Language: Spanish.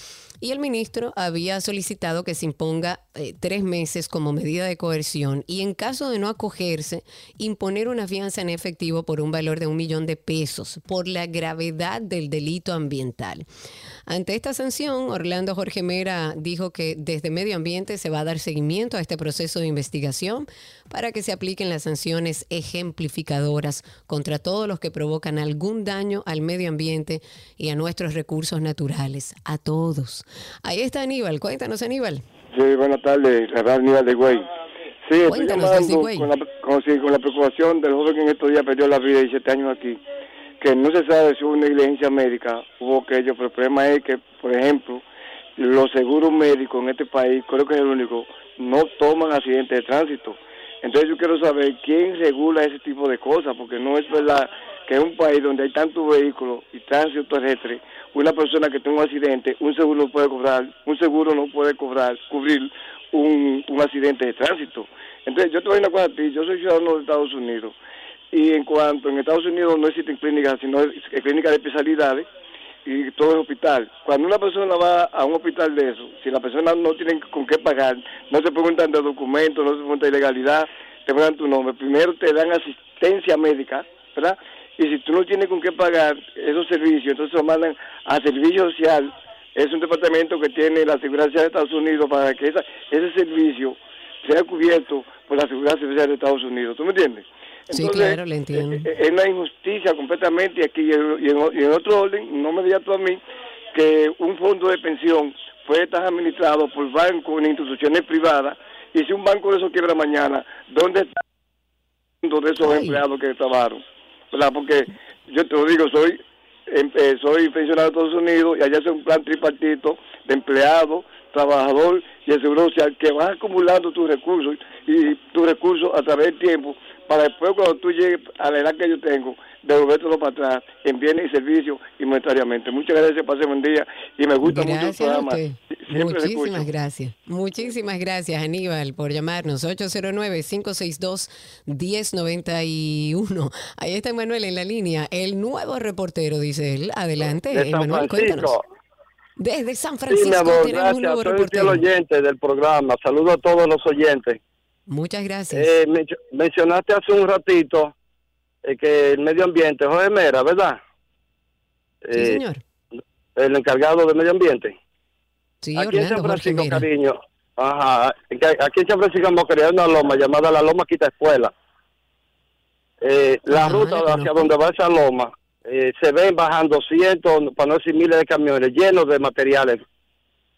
y el ministro había solicitado que se imponga eh, tres meses como medida de coerción y en caso de no acogerse, imponer una fianza en efectivo por un valor de un millón de pesos por la gravedad del delito ambiental. Ante esta sanción, Orlando Jorge Mera dijo que desde Medio Ambiente se va a dar seguimiento a este proceso de investigación para que se apliquen las sanciones ejemplificadoras contra todos los que provocan algún daño al medio ambiente y a nuestros recursos naturales, a todos. Ahí está Aníbal, cuéntanos Aníbal. Sí, buenas tardes, la verdad, Aníbal de Güey. Sí, estoy llamando con la, con, sí, con la preocupación del joven que en estos días perdió la vida, 17 años aquí, que no se sabe si hubo negligencia médica, hubo aquello, pero el problema es que, por ejemplo, los seguros médicos en este país, creo que es el único, no toman accidentes de tránsito. Entonces yo quiero saber quién regula ese tipo de cosas, porque no es verdad que en un país donde hay tantos vehículos y tránsito terrestre, una persona que tenga un accidente, un seguro no puede cobrar, un seguro no puede cobrar, cubrir un, un accidente de tránsito. Entonces yo te voy a una cosa a ti, yo soy ciudadano de Estados Unidos y en cuanto en Estados Unidos no existen clínicas, sino es- clínicas de especialidades y todo es hospital. Cuando una persona va a un hospital de eso, si la persona no tiene con qué pagar, no se preguntan de documentos, no se pregunta de ilegalidad, te dan tu nombre. Primero te dan asistencia médica, ¿verdad? Y si tú no tienes con qué pagar esos servicios, entonces lo mandan a servicio social. Es un departamento que tiene la seguridad social de Estados Unidos para que esa, ese servicio sea cubierto por la seguridad social de Estados Unidos. ¿Tú me entiendes? Sí, claro, le entiendo. eh, eh, Es una injusticia completamente aquí y en, y en- en otro orden, no me digas tú a mí que un fondo de pensión puede estar administrado por bancos ni instituciones privadas y si un banco de eso quiebra mañana, ¿dónde está el fondo de esos empleados que trabajaron? Porque yo te lo digo, soy em- eh, soy pensionado de Estados Unidos y allá es un plan tripartito de empleado, trabajador y el seguro social que vas acumulando tus recursos y tus recursos a través del tiempo para después cuando tú llegues a la edad que yo tengo devolvértelo para atrás en bienes y servicios y monetariamente. Muchas gracias, pase buen día y me gusta mucho el a programa. usted. Muchísimas gracias. Muchísimas gracias, Aníbal, por llamarnos. 809-562-1091. Ahí está Manuel en la línea. El nuevo reportero, dice él. Adelante, de San Emanuel, cuéntanos. Desde San Sí, Francisco amor, tenemos un nuevo. Soy oyente del programa. Saludo a todos los oyentes. Muchas gracias. Eh, men- mencionaste hace un ratito eh, que el medio ambiente, Jorge Mera, ¿verdad? Sí, Eh, señor. El encargado de medio ambiente. Sí, aquí en Orlando, San Jorge Francisco, Mera. cariño. Ajá. Aquí en San Francisco en hay una loma llamada la Loma Quita Escuela. Eh, la Ajá, ruta la hacia donde va esa loma, eh, se ven bajando cientos, para no decir miles de camiones llenos de materiales.